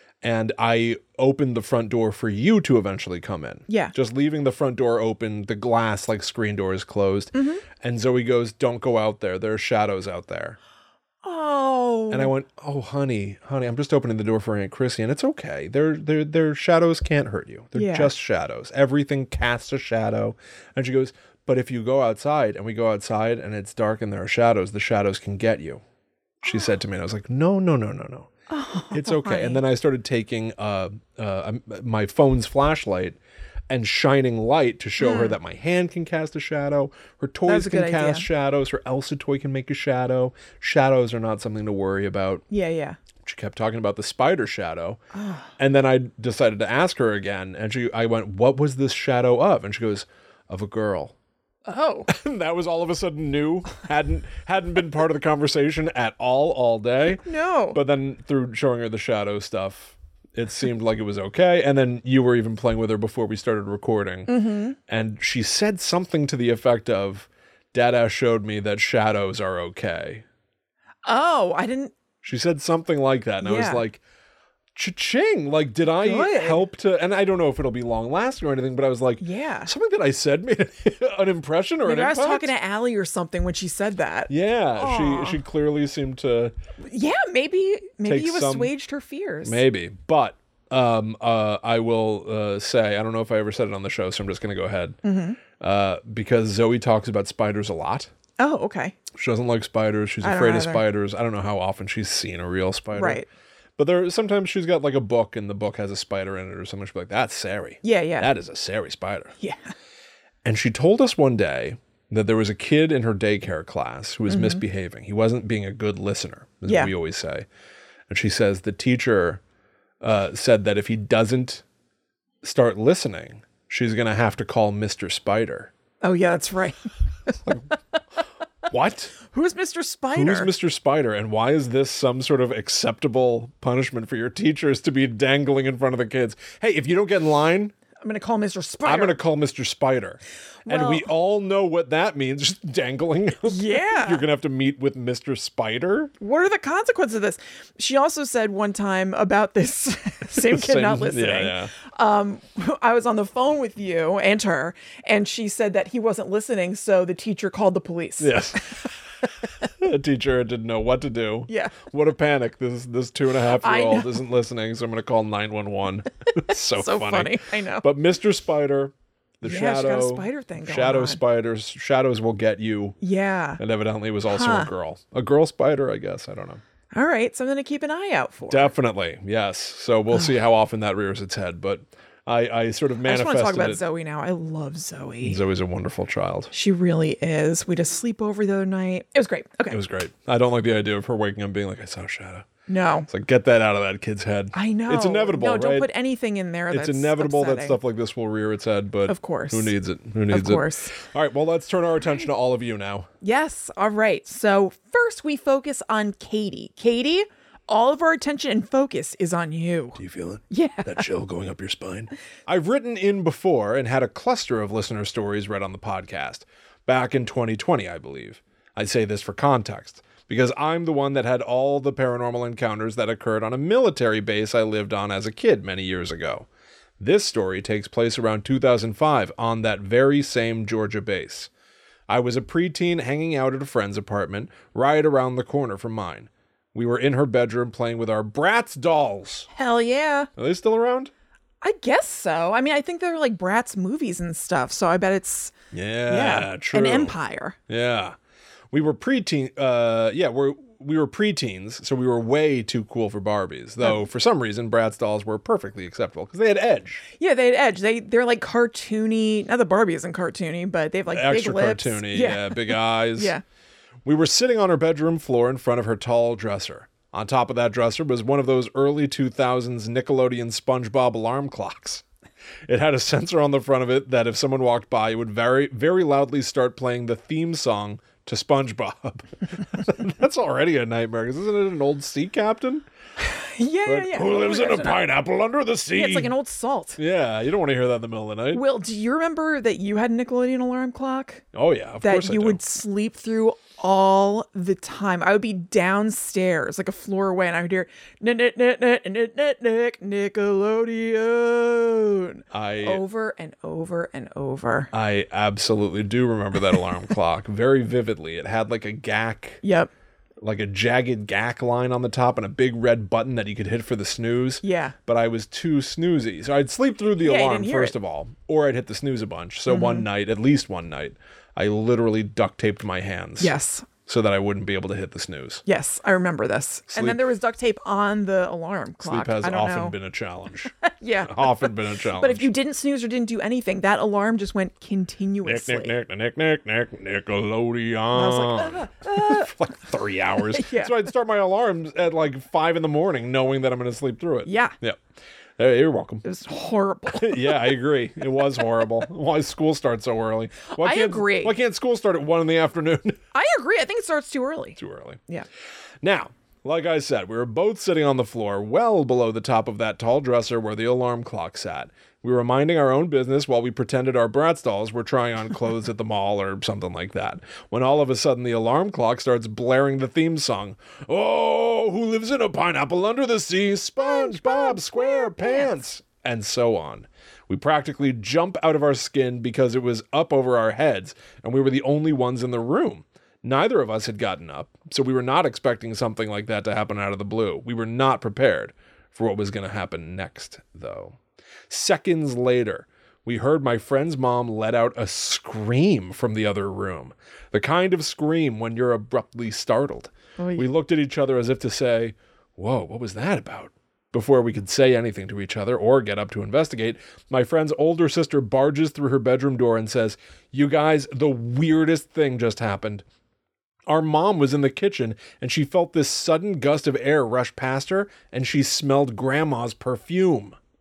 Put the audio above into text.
And I opened the front door for you to eventually come in. Yeah. Just leaving the front door open, the glass, like screen door, is closed. And Zoe goes, Don't go out there. There are shadows out there. Oh. And I went, Oh, honey, honey, I'm just opening the door for Aunt Chrissy, and it's okay. Their their their shadows can't hurt you. They're Yeah. just shadows. Everything casts a shadow. And she goes, But if you go outside and we go outside and it's dark and there are shadows, the shadows can get you. She said to me, and I was like, No, no, no, no, no. It's okay. And then I started taking uh, uh, um, my phone's flashlight and shining light to show her that my hand can cast a shadow, her toys Hmm. a can good cast idea. shadows, her Elsa toy can make a shadow. Shadows are not something to worry about. yeah, yeah. She kept talking about the spider shadow. Ah. and then I decided to ask her again. And she, I went, What was this shadow of? And she goes, Of a girl. Oh. And that was all of a sudden new. Hadn't hadn't been part of the conversation at all all day. No. But then through showing her the shadow stuff, it seemed like it was okay. And then you were even playing with her before we started recording. Mm-hmm. And she said something to the effect of, Dada showed me that shadows are okay. oh, I didn't. She said something like that. And I was Yeah. like, cha-ching. Like, did I Good. help to, and I don't know if it'll be long lasting or anything, but I was like, Yeah. something that I said made an impression or Maybe an I was impact. talking to Allie or something when she said that. Yeah, yeah, she she clearly seemed to maybe maybe Take you some- assuaged her fears. Maybe, but um, uh, I will uh, say I don't know if I ever said it on the show, so I'm just going to go ahead Mm-hmm. uh, because Zoe talks about spiders a lot. Oh, okay. She doesn't like spiders. She's don't afraid of either. spiders. I don't know how often she's seen a real spider. Right. But there, sometimes she's got like a book, and the book has a spider in it, or something. She's like, "That's Sari. Yeah, yeah. that is a Sari spider." yeah. And she told us one day that there was a kid in her daycare class who was misbehaving. He wasn't being a good listener, is Mm-hmm. Yeah. what we always say. And she says the teacher uh, said that if he doesn't start listening, she's going to have to call Mr. Spider. Oh, yeah, that's right. What? Who's Mr. Spider? Who's Mr. Spider, and why is this some sort of acceptable punishment for your teachers to be dangling in front of the kids? Hey, if you don't get in line, I'm going to call Mr. Spider. I'm going to call Mr. Spider. and we all know what that means just dangling. Yeah. You're going to have to meet with Mr. Spider. what are the consequences of this? She also said one time about this same kid Same- not yeah, listening. yeah. Um, I was on the phone with you and her, and she said that he wasn't listening, so the teacher called the police. Yes. A teacher didn't know what to do. Yeah. What a panic. This this two and a half I year old know. isn't listening, so I'm gonna call nine one one. So So funny. funny. I know. But Mr. Spider, the Yeah, she got a shadow spider thing going Shadow on. spiders shadows will get you. yeah. And evidently it was also Huh. a girl. A girl spider, I guess. I don't know. All right, something to keep an eye out for. Definitely. Yes. So we'll see how often that rears its head. But I, I sort of I just manifested want to talk about it. Zoe now. I love Zoe. Zoe's a wonderful child. She really is. We just sleep over the other night. It was great. Okay. It was great. I don't like the idea of her waking up and being like, I saw a shadow. no. It's like, get that out of that kid's head. I know. It's inevitable, No, right? don't put anything in there. it's that's inevitable that upsetting. stuff like this will rear its head, but Of course. who needs it? Who needs Of it? course. All right, well, let's turn our attention to all of you now. Yes. All right. So first, we focus on Katie. Katie, all of our attention and focus is on you. Do you feel it? Yeah. that chill going up your spine. I've written in before and had a cluster of listener stories read on the podcast back in 2020, I believe. I say this for context because I'm the one that had all the paranormal encounters that occurred on a military base I lived on as a kid many years ago. This story takes place around 2005 on that very same Georgia base. I was a preteen hanging out at a friend's apartment right around the corner from mine. We were in her bedroom playing with our Bratz dolls. Hell yeah. Are they still around? I guess so. I mean, I think they're like Bratz movies and stuff. So I bet it's Yeah, yeah, true. an empire. Yeah, we were preteen. Uh, yeah, we're we were preteens, so we were way too cool for Barbies. Though for some reason, Bratz dolls were perfectly acceptable because they had edge, Yeah, they had edge. They they're like cartoony. Not that Barbie isn't cartoony, but they have like extra big lips. cartoony, Yeah. yeah, big eyes. Yeah. We were sitting on her bedroom floor in front of her tall dresser. On top of that dresser was one of those early 2000s Nickelodeon SpongeBob alarm clocks. It had a sensor on the front of it that if someone walked by, it would very, very loudly start playing the theme song to SpongeBob. That's already a nightmare, 'cause isn't it an old sea captain? Yeah, yeah, Like, yeah. Who lives in a pineapple under the sea? Yeah, it's like an old salt. Yeah, you don't want to hear that in the middle of the night. Will, do you remember that you had a Nickelodeon alarm clock? Oh yeah, of course that I you do. would sleep through all the time. I would be downstairs, like a floor away, and I would hear "Nick, Nick, Nick, Nick, Nick, Nick, Nick, Nickelodeon I over and over and over. I absolutely do remember that alarm clock very vividly. It had like a gack, Yep. like a jagged gack line on the top and a big red button that you could hit for the snooze. Yeah. But I was too snoozy. So I'd sleep through the you alarm didn't hear first it. Mm-hmm. of all, or I'd hit the snooze a bunch. So one night, at least one night, I literally duct taped my hands. Yes. So that I wouldn't be able to hit the snooze. Yes, I remember this. And Sleep- then there was duct tape on the alarm clock. Sleep has I don't often know. been a challenge. yeah. often been a challenge. But if you didn't snooze or didn't do anything, that alarm just went Nick, continuously. Nick, Nick, Nick, Nick, Nick, Nickelodeon. I was like, "Ugh." for like three hours. Yeah. So I'd start my alarms at like five in the morning, knowing that I'm going to sleep through it. Yeah. Yeah. Hey, you're welcome. it was horrible. yeah, I agree. It was horrible. Why does school start so early? Why I can't, agree. Why can't school start at one in the afternoon? I agree. I think it starts too early. Too early. Yeah. Now, like I said, we were both sitting on the floor, well below the top of that tall dresser where the alarm clock sat. We were minding our own business while we pretended our Bratz dolls were trying on clothes at the mall or something like that. When all of a sudden the alarm clock starts blaring the theme song. Oh, who lives in a pineapple under the sea? SpongeBob SquarePants! And so on. We practically jump out of our skin because it was up over our heads and we were the only ones in the room. Neither of us had gotten up, so we were not expecting something like that to happen out of the blue. We were not prepared for what was going to happen next, though. Seconds later, we heard my friend's mom let out a scream from the other room, the kind of scream when you're abruptly startled. We looked at each other as if to say, Whoa, what was that about? Before we could say anything to each other or get up to investigate, my friend's older sister barges through her bedroom door and says, You guys, the weirdest thing just happened. Our mom was in the kitchen and she felt this sudden gust of air rush past her and she smelled grandma's perfume.